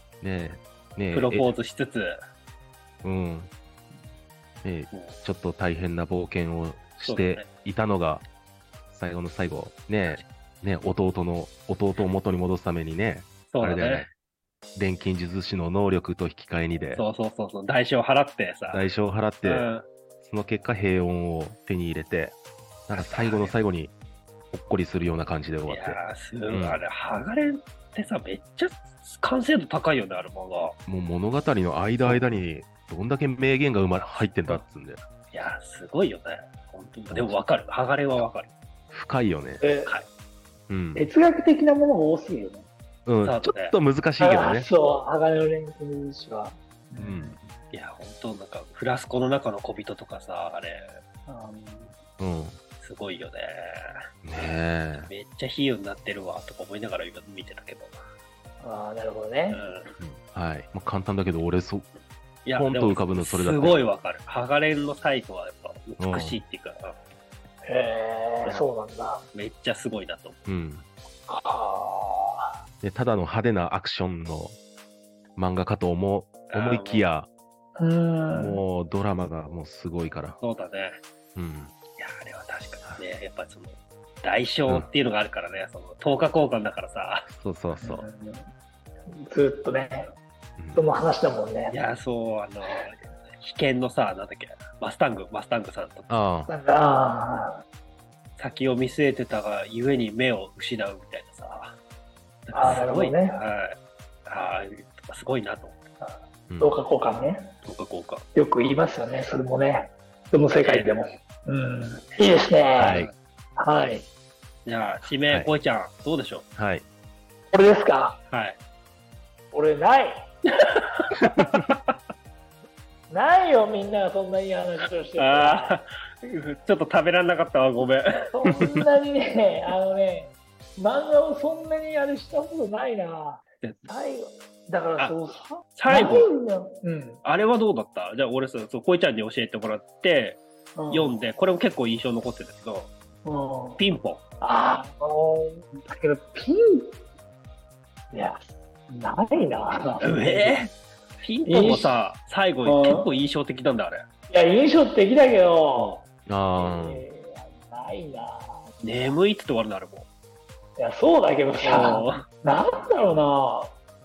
ねえ、ねえ、プロポーズしつつ、えうん。ねえ、もうちょっと大変な冒険をそうしだねていたのが、最後の最後、ねえ、ねえ弟の、弟を元に戻すためにね、そあうれだだよねね。、錬金術師の能力と引き換えにで、そうそうそうそう、代償払ってさ。代償を払って、うんその結果平穏を手に入れて、なんか最後の最後にほっこりするような感じで終いわって、やー、すごうい。んあれ、剥がれってさ、めっちゃ完成度高いよね、あれ漫画。もう物語の間間に、どんだけ名言が生まれ入ってんだっつうんで、いやー、すごいよね。本当にでもわかる。剥がれはわかる。深いよね。えうん。哲学的なものが多すぎるよね。うん、ちそょうっだねと難しいけどあね。そう、鋼の錬金術師は。うん。いや、本当なんか、フラスコの中の小人とかさ、あれ、うんうん。すごいよね。ねえ。めっちゃ比喩になってるわ、とか思いながら今見てたけど。ああ、なるほどうね。ん。はい。まあ、簡単だけど、俺、そ、いやポンとでも浮かぶのそれだすけごいわかる。ハガレンの最後はやっぱ美しいっていうか、へえ、そうなんだ。めっちゃすごいなと思うん。はあ。でただの派手なアクションの漫画かと思う、思いきや、うーん。もうドラマがもうすごいから。う。そうだね。うん。いや、あれは確かにね、やっぱその、代償っていうのがあるからね、その、等価交換だからさ。そうそうそう。ずっとね、うんその話だもんねい。や、そう、あの、危険のさ、なんだっけ、マスタング、マスタングさんとああ、なんか、あ先を見据えてたがゆえに目を失うみたいなさ。あーなるほどねはい。ああ、すごいなと思って。うーん同化交換ね。どうかこうか。よく言いますよね、それもね。どの世界でも。うん。いいですね。ははいい。じゃあ、指名、はいこいちゃん、どうでしょはい。これですかうはい。俺、 ない。ないよ、みんながそんないい話をしてああ、ちょっと食べられなかったわ、ごめん。そんなにね、 あのね、漫画をそんなにあれしたことないな。最後、だからそうさ、最ない後、んだようん。あれはどうだったじゃあ、俺さ、そうこいちゃんに教えてもらって、読んで、これも結構印象残ってたけど、うん。ピンポン。あの、だけど、ピン、いや、ないな。えーピンポンもさ、最後、うん結構印象的なんだ、あれ。いや、印象的だけど、ああ、えーないな。眠いっつって終わるの、あれも。いや、そうだけどさ、うんなんだろうな。わ